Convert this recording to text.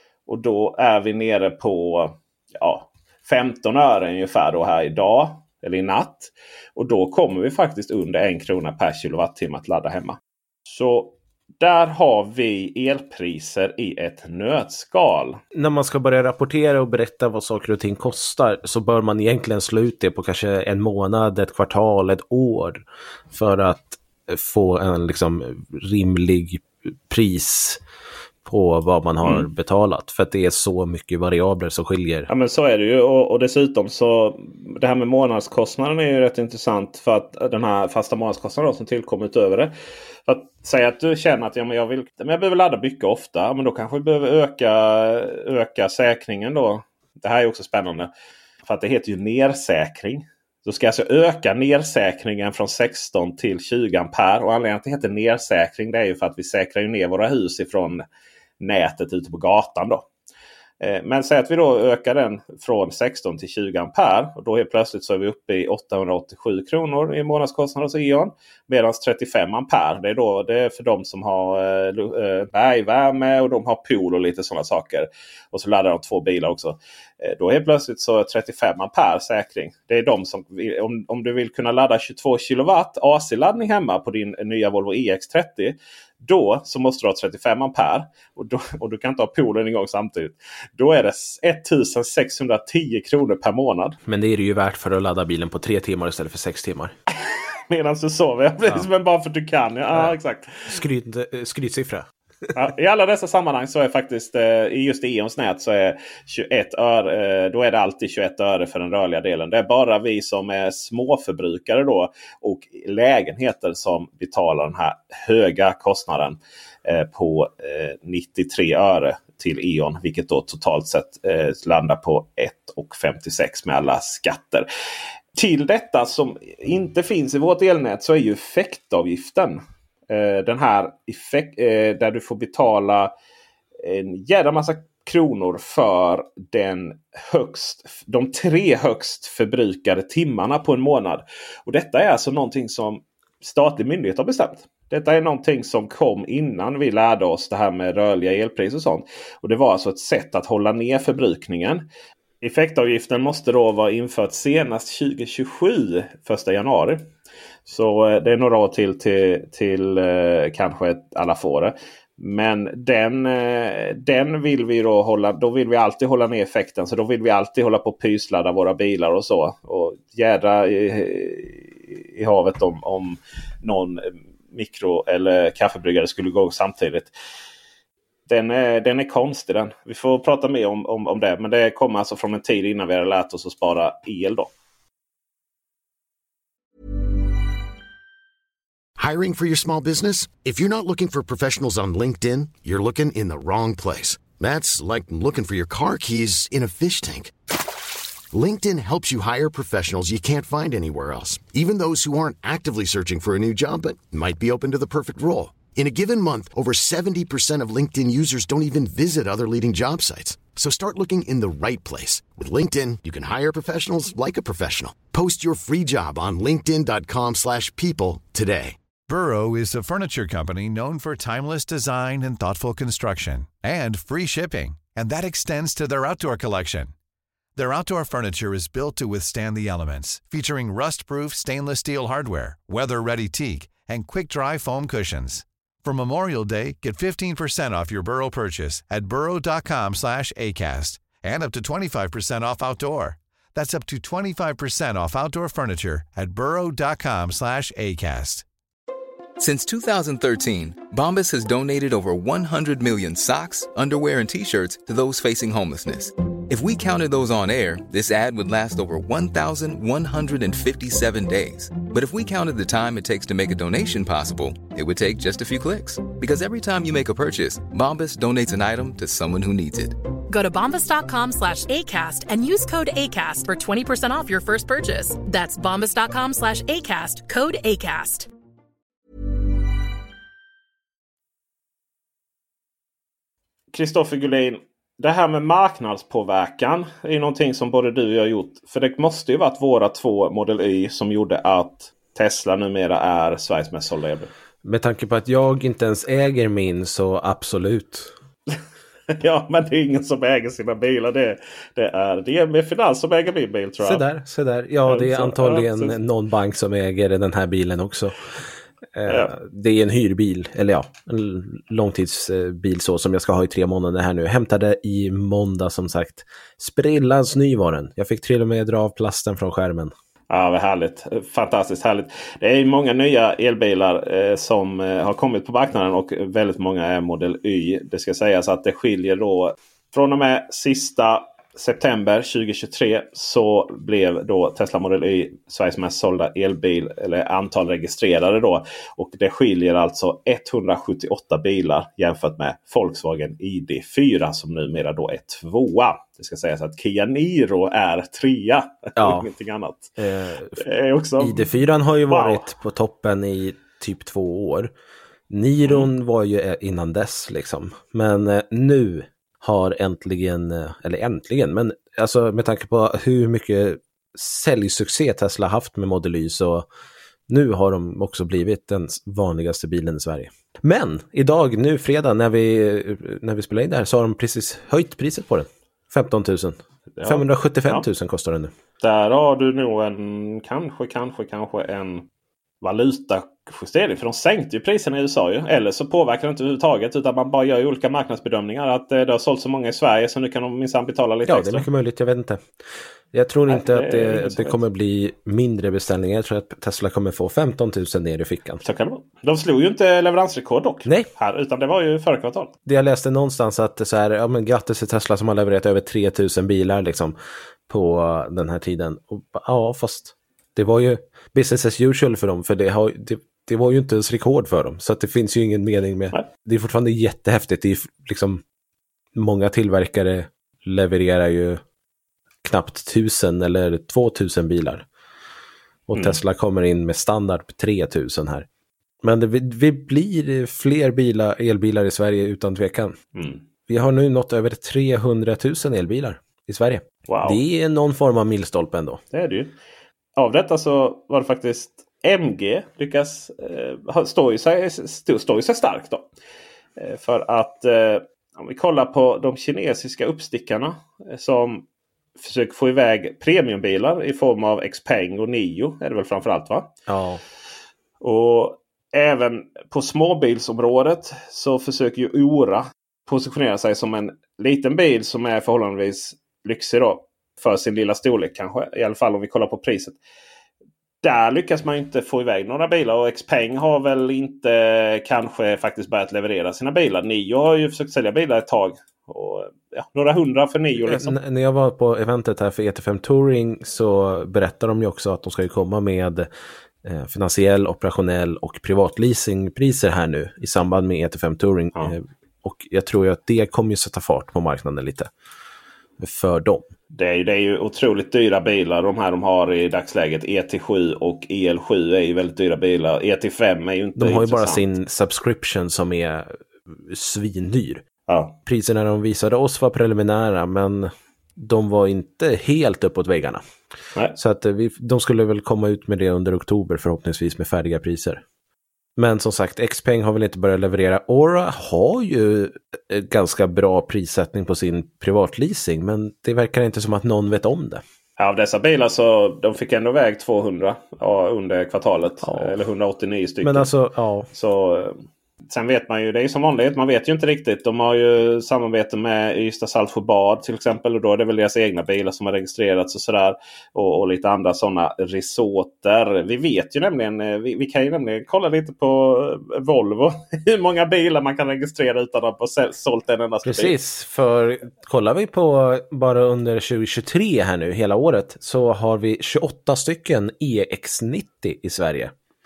Och då är vi nere på ja, 15 öre ungefär då här idag. Eller i natt. Och då kommer vi faktiskt under en krona per kilowattimme att ladda hemma. Så där har vi elpriser i ett nötskal. När man ska börja rapportera och berätta vad saker och ting kostar så bör man egentligen slå ut det på kanske en månad, ett kvartal, ett år. För att få en liksom rimlig pris på vad man har mm. betalat. För att det är så mycket variabler som skiljer. Ja men så är det ju. Och, och, dessutom så det här med månadskostnaden är ju rätt intressant. För att den här fasta månadskostnaden som tillkommer utöver det. För att säga att du känner att ja, men jag, vill, men jag behöver ladda mycket ofta. Men då kanske vi behöver öka, öka säkringen då. Det här är också spännande. För att det heter ju nersäkring. Då ska jag alltså öka nersäkringen från 16 till 20 ampere. Och anledningen till att det heter nersäkring det är ju för att vi säkrar ner våra hus ifrån nätet ute på gatan. Då. Eh, men säg att vi då ökar den från 16 till 20 ampere. Och då helt plötsligt så är vi uppe i 887 kronor i månadskostnad hos E.ON. Medan 35 ampere det är, då, det är för de som har eh, eh, bergvärme och de har pool och lite sådana saker. Och så laddar de två bilar också. Eh, då helt plötsligt så är 35 ampere säkring. Det är de som om, om du vill kunna ladda 22 kilowatt AC-laddning hemma på din nya Volvo EX30. Då så måste du ha 35 ampere och, då, och du kan inte ha poolen igång samtidigt. Då är det 1610 kronor per månad. Men det är det ju värt för att ladda bilen på tre timmar istället för sex timmar. Medan du sover. Ja. Men bara för att du kan. Ja, ja. exakt. Skryt, eh, skrytsiffra. Ja, I alla dessa sammanhang så är faktiskt eh, i just Eons nät så är 21 öre, eh, då är det alltid 21 öre för den rörliga delen. Det är bara vi som är småförbrukare då och lägenheter som betalar den här höga kostnaden eh, på 93 öre till E.ON. Vilket då totalt sett landar på 1,56 med alla skatter. Till detta som inte finns i vårt elnät så är ju effektavgiften Eh, den här effekt, eh, där du får betala en jävla massa kronor för den högst, de tre högst förbrukade timmarna på en månad. Och Detta är alltså någonting som statlig myndighet har bestämt. Detta är någonting som kom innan vi lärde oss det här med rörliga elpriser och sånt. Och Det var alltså ett sätt att hålla ner förbrukningen. Effektavgiften måste då vara infört senast 2027, 1 januari. Så eh, det är några år till till, till eh, kanske alla får det. Men den, eh, den vill vi då hålla. Då vill vi alltid hålla ner effekten. Så då vill vi alltid hålla på och pysladda våra bilar och så. Och jädra i, i havet om, om någon mikro eller kaffebryggare skulle gå samtidigt. Den är, den är konstig den. Vi får prata mer om, om, om det. Men det kommer alltså från en tid innan vi hade lärt oss att spara el. då. Hiring for your small business? If you're not looking for professionals on LinkedIn, you're looking in the wrong place. That's like looking for your car keys in a fish tank. LinkedIn helps you hire professionals you can't find anywhere else, even those who aren't actively searching for a new job but might be open to the perfect role. In a given month, over 70% of LinkedIn users don't even visit other leading job sites. So start looking in the right place. With LinkedIn, you can hire professionals like a professional. Post your free job on linkedin.com slash people today. Burrow is a furniture company known for timeless design and thoughtful construction and free shipping. And that extends to their outdoor collection. Their outdoor furniture is built to withstand the elements, featuring rust-proof stainless steel hardware, weather-ready teak, and quick-dry foam cushions. For Memorial Day, get 15% off your Burrow purchase at burrow.com slash ACAST and up to 25% off outdoor. That's up to 25% off outdoor furniture at burrow.com slash ACAST. Since 2013, Bombas has donated over 100 million socks, underwear, and t shirts to those facing homelessness. If we counted those on air, this ad would last over 1,157 days. But if we counted the time it takes to make a donation possible, it would take just a few clicks. Because every time you make a purchase, Bombas donates an item to someone who needs it. Go to bombas.com slash ACAST and use code ACAST for 20% off your first purchase. That's bombas.com slash ACAST, code ACAST. Kristoffer Gullin, det här med marknadspåverkan är någonting som både du och jag har gjort. För det måste ju varit våra två Model Y som gjorde att Tesla numera är Sveriges mest sålda elbil. Med tanke på att jag inte ens äger min så absolut. ja, men det är ingen som äger sina bilar. Det, det är DNB Finans som äger min bil tror jag. Se där, se där. Ja, det är antagligen någon bank som äger den här bilen också. Eh, Ja. Det är en hyrbil, eller ja, en långtidsbil så som jag ska ha i tre månader här nu. Hämtade i måndag som sagt. Sprillans ny var den. Jag fick till och med dra av plasten från skärmen. Ja, vad härligt. Fantastiskt härligt. Det är många nya elbilar eh, som eh, har kommit på marknaden och väldigt många är Model Y. Det ska sägas att det skiljer då från och med sista september 2023 så blev då Tesla Model Y Sveriges mest sålda elbil. Eller antal registrerade då. Och det skiljer alltså 178 bilar jämfört med Volkswagen ID4 som numera då är tvåa. Det ska sägas att Kia Niro är trea. Ja. ingenting annat. Eh, också... ID4 har ju Wow. varit på toppen i typ två år. Niron var ju eh, innan dess liksom. Men eh, nu har äntligen, eh, eller äntligen, men alltså med tanke på hur mycket säljsuccé Tesla haft med Model Y så nu har de också blivit den vanligaste bilen i Sverige. Men idag, nu fredag, när vi, när vi spelar in det här så har de precis höjt priset på den. 15 000. 575 000 kostar den nu. Där har du nog en kanske, kanske, kanske en valutajustering. För de sänkte ju priserna i USA ju. Eller så påverkar det inte överhuvudtaget. Utan man bara gör ju olika marknadsbedömningar. Att eh, det har sålt så många i Sverige så nu kan de minsann betala lite Ja, det är extra. mycket möjligt. Jag vet inte. Jag tror Nej, inte det att det, det kommer bli mindre beställningar. Jag tror att Tesla kommer få 15 000 ner i fickan. Så kan det vara. De slog ju inte leveransrekord dock. Nej. Här, utan det var ju förra kvartalet. Det jag läste någonstans att så här, ja men grattis till Tesla som har levererat över 3 000 bilar liksom på den här tiden. Och, ja, fast det var ju business as usual för dem, för det, har, det, det var ju inte ens rekord för dem. Så att det finns ju ingen mening med... Nej. Det är fortfarande jättehäftigt. Det är liksom... Många tillverkare levererar ju knappt tusen eller 2000 bilar. Och Mm. Tesla kommer in med standard på 3000 här. Men det, vi, vi blir fler bilar, elbilar i Sverige utan tvekan. Mm. Vi har nu nått över 300 000 elbilar i Sverige. Wow. Det är någon form av milstolpe ändå. Det är det ju. Av detta så var det faktiskt MG lyckas eh, ha- stå, i sig, stå, stå i sig starkt. Då. Eh, för att eh, om vi kollar på de kinesiska uppstickarna eh, som försöker få iväg premiumbilar i form av Xpeng och Nio. Är det väl framförallt va? Ja. Och även på småbilsområdet så försöker ju Ora positionera sig som en liten bil som är förhållandevis lyxig då. För sin lilla storlek kanske. I alla fall om vi kollar på priset. Där lyckas man inte få iväg några bilar och Xpeng har väl inte kanske faktiskt börjat leverera sina bilar. Nio har ju försökt sälja bilar ett tag. Och, ja, några hundra för Nio liksom. N- när jag var på eventet här för ET5 Touring så berättade de ju också att de ska komma med eh, finansiell, operationell och privatleasingpriser här nu i samband med ET5 Touring. Ja. Eh, och jag tror ju att det kommer ju sätta fart på marknaden lite. För dem. Det är, ju- det är ju otroligt dyra bilar de här de har i dagsläget. ET7 och EL7 är ju väldigt dyra bilar. ET5 är ju inte De har ju bara sin subscription som är svindyr. Ja. Priserna de visade oss var preliminära men de var inte helt uppåt väggarna. Nej. Så att eh, vi, de skulle väl komma ut med det under oktober förhoppningsvis med färdiga priser. Men som sagt, Xpeng har väl inte börjat leverera. Aura har ju eh, ganska bra prissättning på sin privatleasing, men det verkar inte som att någon vet om det. Av dessa bilar så de fick ändå iväg 200 ja, under kvartalet. Ja. Eller 189 stycken. Men alltså, ja, Så eh, Sen vet man ju, det är som vanligt, man vet ju inte riktigt. De har ju samarbete med Ystad Saltsjöbad till exempel. Och då är det väl deras egna bilar som har registrerats och sådär. Och, och lite andra sådana resorter. Vi vet ju nämligen, eh, vi, vi, kan ju nämligen kolla lite på eh, Volvo. Hur många bilar man kan registrera utan att ha sålt en enda bil. Precis, för kollar vi på bara under 2023 här nu hela året så har vi 28 stycken EX90 i Sverige.